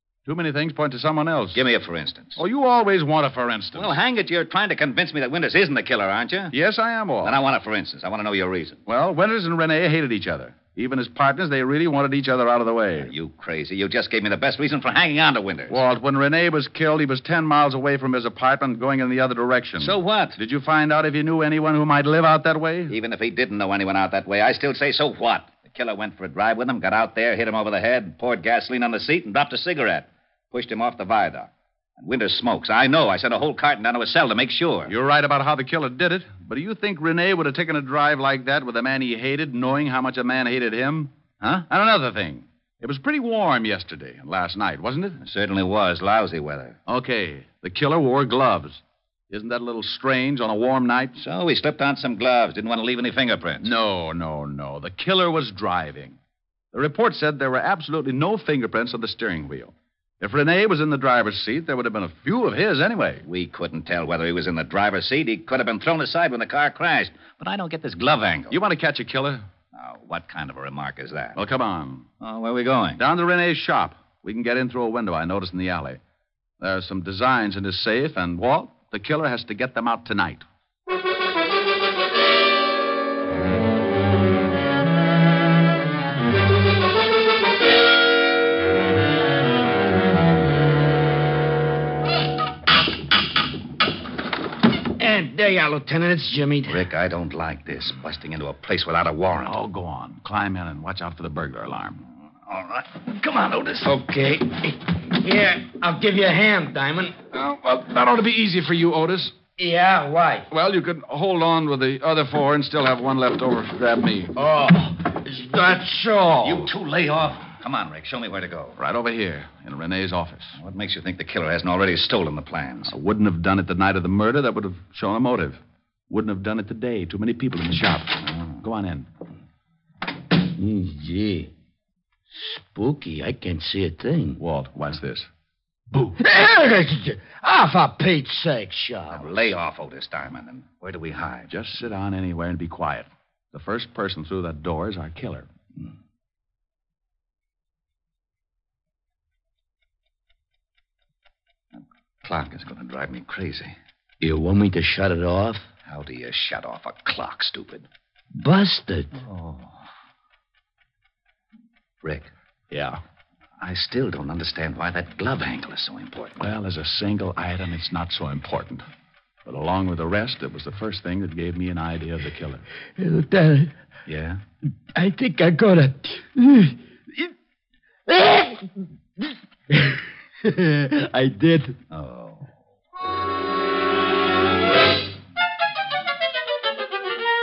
Too many things point to someone else. Give me a for instance. Oh, you always want a for instance. Well, hang it, you're trying to convince me that Winters isn't the killer, aren't you? Yes, I am, Walt. Then I want a for instance. I want to know your reason. Well, Winters and Renee hated each other. Even as partners, they really wanted each other out of the way. you crazy? You just gave me the best reason for hanging on to Winters. Walt, when Renee was killed, he was 10 miles away from his apartment going in the other direction. So what? Did you find out if he knew anyone who might live out that way? Even if he didn't know anyone out that way, I still say, so what? The killer went for a drive with him, got out there, hit him over the head, poured gasoline on the seat, and dropped a cigarette. Pushed him off the viaduct. And Winters smokes. I know. I sent a whole carton down to his cell to make sure. You're right about how the killer did it, but do you think Renee would have taken a drive like that with a man he hated, knowing how much a man hated him? Huh? And another thing. It was pretty warm yesterday and last night, wasn't it? It certainly was. Lousy weather. Okay. The killer wore gloves. Isn't that a little strange on a warm night? So he slipped on some gloves. Didn't want to leave any fingerprints. No, no, no. The killer was driving. The report said there were absolutely no fingerprints on the steering wheel. If Renee was in the driver's seat, there would have been a few of his anyway. We couldn't tell whether he was in the driver's seat. He could have been thrown aside when the car crashed. But I don't get this glove angle. You want to catch a killer? Now, what kind of a remark is that? Well, come on. Oh, where are we going? Down to Renee's shop. We can get in through a window I noticed in the alley. There are some designs in his safe, and Walt, the killer has to get them out tonight. And there you are, Lieutenant. It's Jimmy. Rick, I don't like this. Busting into a place without a warrant. Oh, go on. Climb in and watch out for the burglar alarm. All right. Come on, Otis. Okay. Here, I'll give you a hand, Diamond. Oh, well, that ought to be easy for you, Otis. Yeah, why? Well, you could hold on with the other four and still have one left over to grab me. Oh, is that so? You two lay off. Come on, Rick. Show me where to go. Right over here, in Renee's office. What makes you think the killer hasn't already stolen the plans? I wouldn't have done it the night of the murder. That would have shown a motive. Wouldn't have done it today. Too many people in the shop. Go on in. Mm, gee. Spooky. I can't see a thing. Walt, what's this? Boo. Off a Ah, Pete's sake, Shaw. Now, lay off, Otis Diamond. And where do we hide? Just sit down anywhere and be quiet. The first person through that door is our killer. Clock is going to drive me crazy. You want me to shut it off? How do you shut off a clock, stupid? Busted. Oh. Rick, Yeah. I still don't understand why that glove angle is so important. Well, as a single item, it's not so important. But along with the rest, it was the first thing that gave me an idea of the killer. Lieutenant, Yeah? I think I got it. I did. Oh.